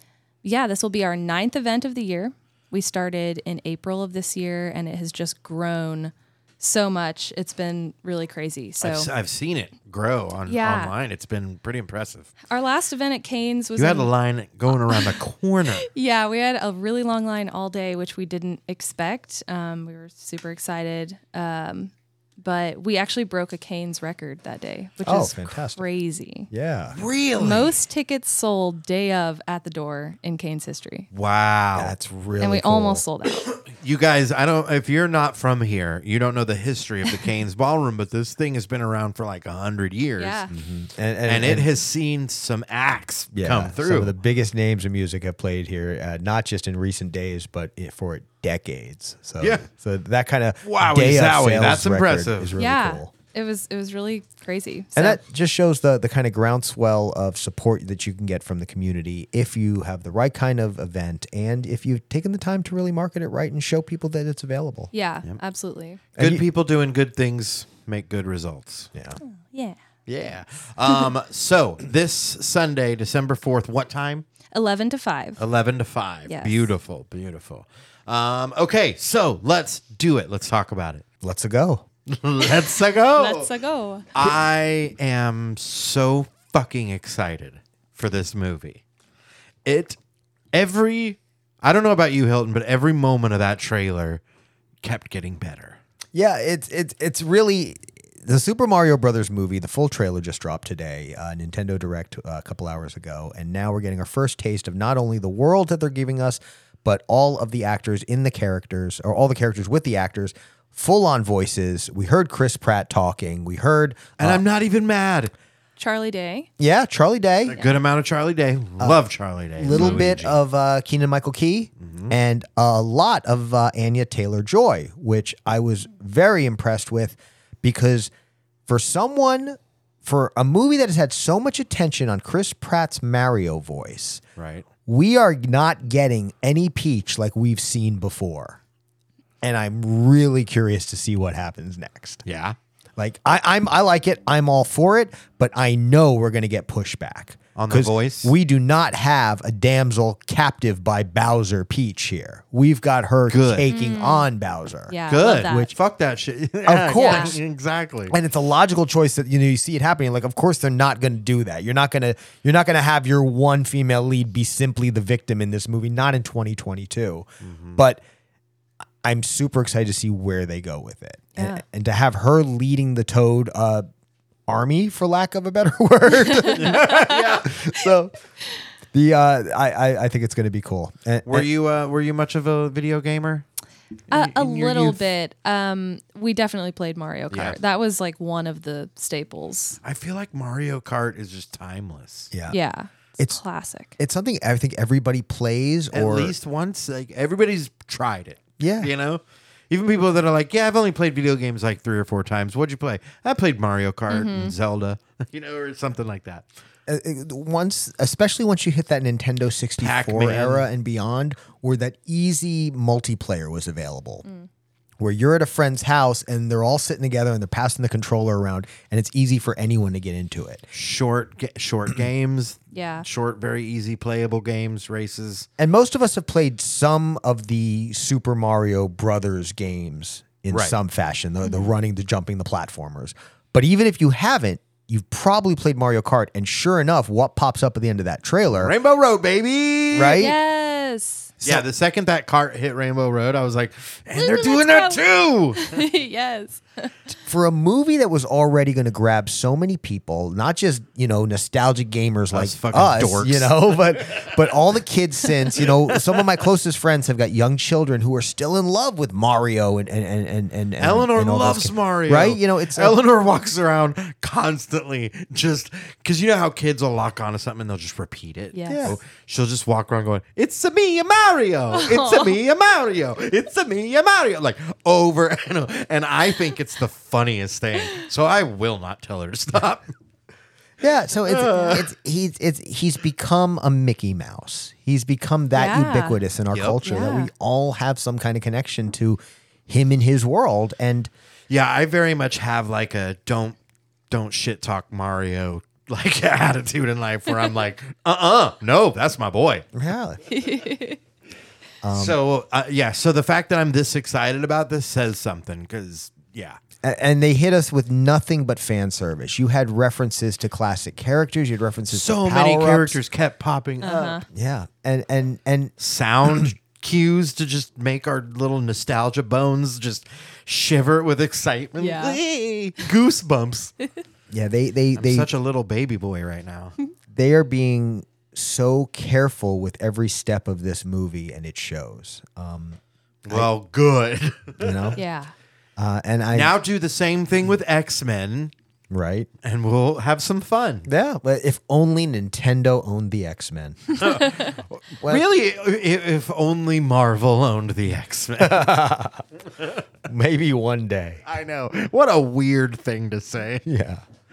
yeah, this will be our ninth event of the year. We started in April of this year, and it has just grown so much. It's been really crazy. So I've, I've seen it grow on Yeah. online. It's been pretty impressive. our last event at Kane's was You had in- a line going around the corner. Yeah, we had a really long line all day, which we didn't expect. Um, we were super excited, um, but we actually broke a Canes record that day, which Oh, is fantastic. crazy. yeah. Really? Most tickets sold day of at the door in Canes history, wow. That's really and we cool. almost sold out. you guys, I don't. If you're not from here, you don't know the history of the Canes Ballroom, but this thing has been around for like a hundred years, Mm, yeah, and, and it has seen some acts yeah, come Some through. of the biggest names of music have played here, uh, not just in recent days, but i- for decades. So Yeah. so that kind of Wowie day of zowie, sales that's record impressive. Is really yeah. cool. It was it was really crazy. So, And that just shows the the kind of groundswell of support that you can get from the community if you have the right kind of event and if you've taken the time to really market it right and show people that it's available. yeah, absolutely. good you- people doing good things make good results. Yeah. Yeah, Yeah. Um. so this Sunday, December fourth, what time? eleven to five. Oh. 11 to 5. Yes. Beautiful, beautiful. Um, okay, so let's do it. Let's talk about it. Let's go. let's go. Let's go. I am so fucking excited for this movie. It every I don't know about you Hilton, but every moment of that trailer kept getting better. Yeah, it's it's it's really the Super Mario Brothers movie. The full trailer just dropped today, uh, Nintendo Direct uh, a couple hours ago, and now we're getting our first taste of not only the world that they're giving us, but all of the actors in the characters, or all the characters with the actors, full on voices. We heard Chris Pratt talking. We heard, And I'm not even mad. Charlie Day. yeah, Charlie Day. A good amount of Charlie Day. Love Charlie Day. little Luigi. bit of uh, Keenan Michael Key and a lot of uh, Anya Taylor Joy, which I was very impressed with because for someone, for a movie that has had so much attention on Chris Pratt's Mario voice, right. we are not getting any peach like we've seen before. And I'm really curious to see what happens next. Yeah. Like I, I'm, I like it. I'm all for it. But I know we're gonna get pushback On the 'Cause voice? We do not have a damsel captive by Bowser Peach here. We've got her Good. taking on Bowser. Yeah, love Good. that. Which fuck that shit. Yeah, course. yeah, Exactly. And it's a logical choice that you know you see it happening. Like, of course they're not going to do that. You're not going to you're not going to have your one female lead be simply the victim in this movie. Not in 2022, Mm-hmm. but I'm super excited to see where they go with it, Yeah. and, and to have her leading the Toad uh, army, for lack of a better word. So the uh, I, I I think it's going to be cool. And- Were you uh, were you much of a video gamer? Uh, a in your little youth? bit. Um, we definitely played Mario Kart. Yeah. That was like one of the staples. I feel like Mario Kart is just timeless. yeah. Yeah, It's- it's classic. It's something I think everybody plays At or least once, like everybody's tried it. Yeah. you know, even people that are like, "Yeah, I've only played video games like three or four times." What'd you play? I played Mario Kart Mm-hmm. and Zelda, you know, or something like that. uh, uh, once, especially once you hit that Nintendo 64 Pac-Man. era and beyond, where that easy multiplayer was available. Where you're at a friend's house and they're all sitting together and they're passing the controller around, and it's easy for anyone to get into it. Short, ga- short games. Yeah. short, very easy playable games, races. And most of us have played some of the Super Mario Brothers games in Right. some fashion, the, the running, the jumping, the platformers. But even if you haven't, you've probably played Mario Kart. And sure enough, what pops up at the end of that trailer, Rainbow Road, baby. right? Yes. Yeah, the second that cart hit Rainbow Road, I was like, and they're Let's doing that too. yes. for a movie that was already going to grab so many people, not just you know nostalgic gamers like fucking us, dorks. you know, but but all the kids since you know some of my closest friends have got young children who are still in love with Mario and and and and, and Eleanor and all those loves ki- Mario. right? You know, it's uh, Eleanor. Eleanor walks around constantly just because you know how kids will lock onto something and they'll just repeat it. Yes. Yeah. So she'll just walk around going, It's a me, a Mario. Mario. It's a me, a Mario. It's a me, a Mario. Like over and over. And I think it's the funniest thing. So I will not tell her to stop. Yeah, so it's it's he's it's he's become a Mickey Mouse. He's become that Yeah. ubiquitous in our Yep. culture that Yeah. we all have some kind of connection to him and his world. And Yeah, I very much have like a don't don't shit talk Mario like attitude in life where I'm like, uh-uh, no, that's my boy. yeah, so uh, yeah, so the fact that I'm this excited about this says something because yeah, A- and they hit us with nothing but fan service. You had references to classic characters. You had references so to many power-ups. characters kept popping up. Yeah, and and and Sound cues to just make our little nostalgia bones just shiver with excitement. Yeah. Goosebumps. yeah, they they I'm they such a little baby boy right now. they are being so careful with every step of this movie, and it shows. Um, well, good. you know, Yeah. uh, and I now do the same thing with X-Men right. and we'll have some fun. Yeah, but if only Nintendo owned the X Men. really, i- if only Marvel owned the X Men. Maybe one day. I know. What a weird thing to say. Yeah.